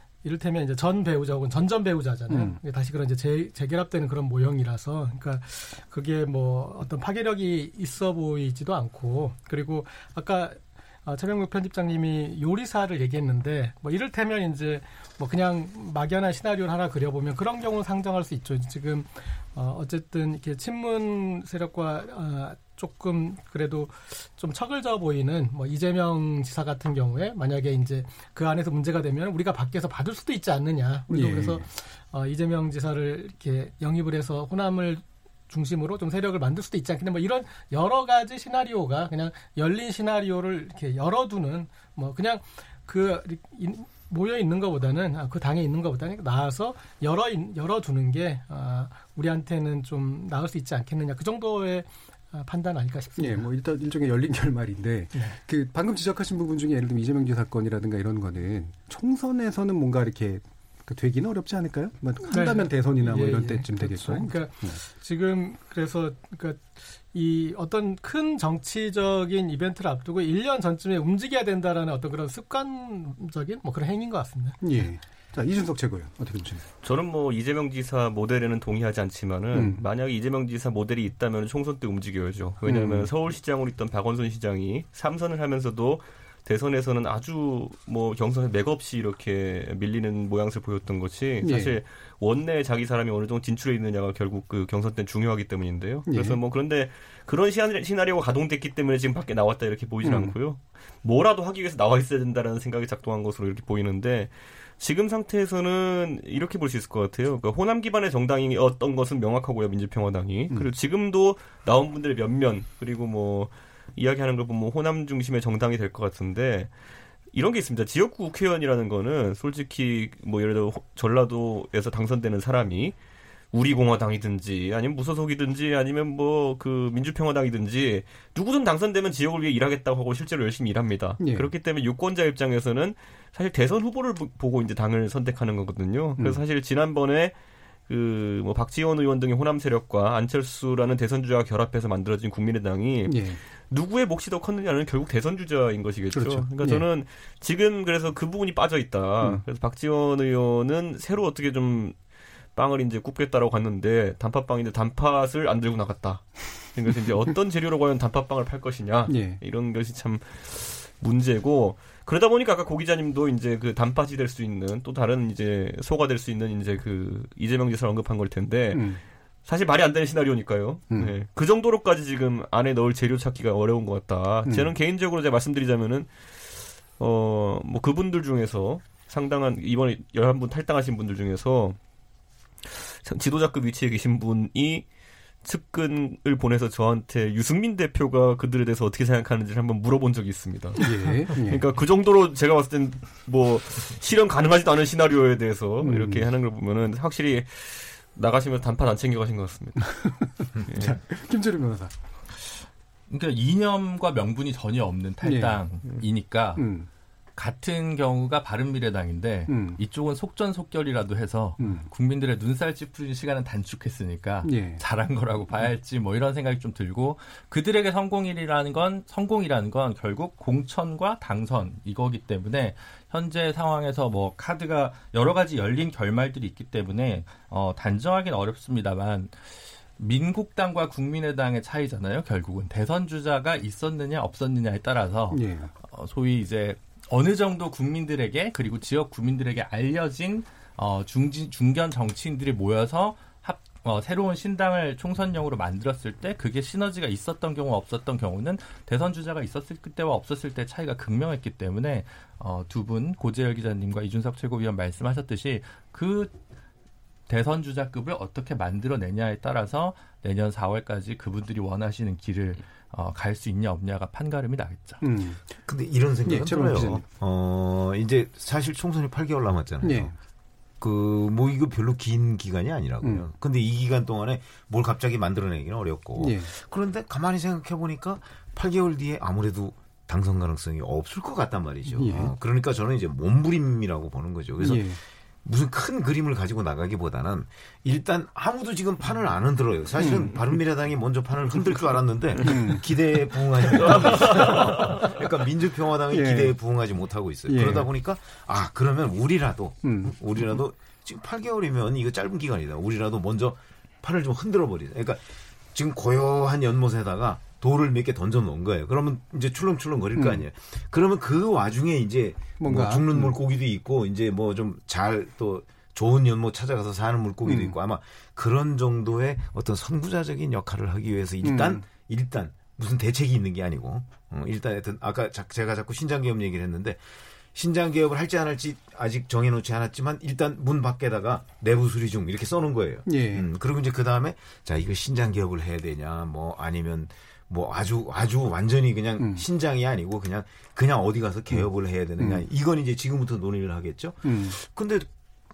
이를테면 이제 전 배우자 혹은 전전 배우자잖아요. 음. 다시 그런 이제 재, 재결합되는 그런 모형이라서, 그러니까 그게 뭐 어떤 파괴력이 있어 보이지도 않고, 그리고 아까 아, 최명국 편집장님이 요리사를 얘기했는데, 뭐 이를테면 이제 뭐 그냥 막연한 시나리오를 하나 그려보면 그런 경우는 상정할 수 있죠. 지금 어, 어쨌든 이렇게 친문 세력과 어, 조금 그래도 좀 척을 져 보이는 뭐 이재명 지사 같은 경우에 만약에 이제 그 안에서 문제가 되면 우리가 밖에서 받을 수도 있지 않느냐. 우리도 예. 그래서 어, 이재명 지사를 이렇게 영입을 해서 호남을 중심으로 좀 세력을 만들 수도 있지 않겠냐. 뭐 이런 여러 가지 시나리오가 그냥 열린 시나리오를 이렇게 열어두는 뭐 그냥 그 이- 모여 있는 것보다는 아, 그 당에 있는 것보다는 나와서 열어 있- 열어두는 게 아, 우리한테는 좀 나을 수 있지 않겠느냐. 그 정도의 아, 판단 아닐까 싶습니다. 예, 뭐 일단 일종의 열린 결말인데 네. 그 방금 지적하신 부분 중에 예를 들면 이재명 지 사 건이라든가 이런 거는 총선에서는 뭔가 이렇게 그 되기는 어렵지 않을까요? 뭐 한다면 대선이나 뭐 예, 이런 예. 때쯤 그렇죠. 되겠고. 그러니까 네. 지금 그래서 그러니까 이 어떤 큰 정치적인 이벤트를 앞두고 1년 전쯤에 움직여야 된다라는 어떤 그런 습관적인 뭐 그런 행위인 것 같습니다. 예. 자 이준석 최고요. 어떻게 보시나요? 저는 뭐 이재명 지사 모델에는 동의하지 않지만은 음. 만약에 이재명 지사 모델이 있다면 총선 때 움직여야죠. 왜냐하면 음. 서울시장으로 있던 박원순 시장이 삼선을 하면서도 대선에서는 아주 뭐 경선에 맥없이 이렇게 밀리는 모양새를 보였던 것이 예. 사실 원내에 자기 사람이 어느 정도 진출해 있느냐가 결국 그 경선 때 중요하기 때문인데요. 예. 그래서 뭐 그런데 그런 시나리- 시나리오가 가동됐기 때문에 지금 밖에 나왔다 이렇게 보이진 음. 않고요. 뭐라도 하기 위해서 나와 있어야 된다라는 생각이 작동한 것으로 이렇게 보이는데 지금 상태에서는 이렇게 볼 수 있을 것 같아요. 그러니까 호남 기반의 정당이었던 것은 명확하고요, 민주평화당이. 음. 그리고 지금도 나온 분들의 몇몇 그리고 뭐 이야기하는 걸 보면 호남 중심의 정당이 될 것 같은데 이런 게 있습니다. 지역구 국회의원이라는 거는 솔직히 뭐 예를 들어 호- 전라도에서 당선되는 사람이 우리 공화당이든지 아니면 무소속이든지 아니면 뭐 그 민주평화당이든지 누구든 당선되면 지역을 위해 일하겠다고 하고 실제로 열심히 일합니다. 예. 그렇기 때문에 유권자 입장에서는 사실 대선 후보를 보- 보고 이제 당을 선택하는 거거든요. 그래서 음. 사실 지난번에 그뭐 박지원 의원 등의 호남 세력과 안철수라는 대선 주자가 결합해서 만들어진 국민의당이 예. 누구의 몫이 더 컸느냐는 결국 대선 주자인 것이겠죠. 그렇죠. 그러니까 예. 저는 지금 그래서 그 부분이 빠져 있다. 음. 그래서 박지원 의원은 새로 어떻게 좀 빵을 이제 굽겠다라고 갔는데 단팥빵인데 단팥을 안 들고 나갔다. 그래서 이제 어떤 재료로 과연 단팥빵을 팔 것이냐 예. 이런 것이 참 문제고 그러다 보니까 아까 고 기자님도 이제 그 단팥이 될 수 있는 또 다른 이제 소가 될 수 있는 이제 그 이재명 지사를 언급한 걸 텐데 음. 사실 말이 안 되는 시나리오니까요. 음. 네. 그 정도로까지 지금 안에 넣을 재료 찾기가 어려운 것 같다. 음. 저는 개인적으로 제가 말씀드리자면은 어 뭐 그분들 중에서 상당한 이번에 11분 탈당하신 분들 중에서 지도자급 위치에 계신 분이 측근을 보내서 저한테 유승민 대표가 그들에 대해서 어떻게 생각하는지를 한번 물어본 적이 있습니다. 예. 예. 그러니까 그 정도로 제가 봤을 땐 뭐 실현 가능하지도 않은 시나리오에 대해서 음. 이렇게 하는 걸 보면은 확실히 나가시면서 단판 안 챙겨가신 것 같습니다. 자, 김철우 변호사. 그러니까 이념과 명분이 전혀 없는 탈당이니까 음. 같은 경우가 바른미래당인데 음. 이쪽은 속전속결이라도 해서 음. 국민들의 눈살 찌푸리는 시간은 단축했으니까 예. 잘한 거라고 봐야 할지 뭐 이런 생각이 좀 들고 그들에게 성공이라는 건 성공이라는 건 결국 공천과 당선 이거기 때문에 현재 상황에서 뭐 카드가 여러 가지 열린 결말들이 있기 때문에 어 단정하기는 어렵습니다만 민국당과 국민의당의 차이잖아요. 결국은 대선 주자가 있었느냐 없었느냐에 따라서 예. 어, 소위 이제 어느 정도 국민들에게 그리고 지역 구민들에게 알려진 어, 중진, 중견 정치인들이 모여서 합, 어, 새로운 신당을 총선용으로 만들었을 때 그게 시너지가 있었던 경우 없었던 경우는 대선 주자가 있었을 때와 없었을 때 차이가 극명했기 때문에 어, 두 분 고재열 기자님과 이준석 최고위원 말씀하셨듯이 그 대선 주자급을 어떻게 만들어내냐에 따라서 내년 4월까지 그분들이 원하시는 길을 어, 갈 수 있냐 없냐가 판가름이 나겠죠. 음. 근데 이런 기자님. 들어요. 어, 이제 사실 총선이 8개월 남았잖아요. 예. 그, 뭐, 이거 별로 긴 기간이 아니라고요. 음. 근데 이 기간 동안에 뭘 갑자기 만들어내기는 어렵고. 예. 그런데 가만히 생각해 보니까 8개월 뒤에 아무래도 당선 가능성이 없을 것 같단 말이죠. 예. 어, 그러니까 저는 이제 몸부림이라고 보는 거죠. 그래서 예. 무슨 큰 그림을 가지고 나가기보다는 일단 아무도 지금 판을 안 흔들어요. 사실은 음. 바른미래당이 먼저 판을 흔들 줄 알았는데 음. 기대에 부응하지 못하고 있어요. 그러니까 민주평화당이 예. 기대에 부응하지 못하고 있어요. 예. 그러다 보니까 아 그러면 우리라도 음. 우리라도 지금 8개월이면 이거 짧은 기간이다. 우리라도 먼저 판을 좀 흔들어 버리자. 그러니까 지금 고요한 연못에다가 돌을 몇 개 던져 놓은 거예요. 그러면 이제 출렁출렁 거릴 거 음. 아니에요. 그러면 그 와중에 이제 뭔가, 뭐 죽는 음. 물고기도 있고 이제 뭐 좀 잘 또 좋은 연못 찾아가서 사는 물고기도 음. 있고 아마 그런 정도의 어떤 선구자적인 역할을 하기 위해서 일단 음. 일단 무슨 대책이 있는 게 아니고 어, 일단 하여튼 아까 자- 제가 자꾸 신장 개업 얘기를 했는데 신장 개업을 할지 안 할지 아직 정해놓지 않았지만 일단 문 밖에다가 내부 수리 중 이렇게 써놓은 거예요. 예. 음, 그리고 이제 그 다음에 자 이거 신장 개업을 해야 되냐 뭐 아니면 뭐 아주 아주 완전히 그냥 음. 신장이 아니고 그냥 그냥 어디 가서 개업을 해야 되느냐 음. 이건 이제 지금부터 논의를 하겠죠. 음. 근데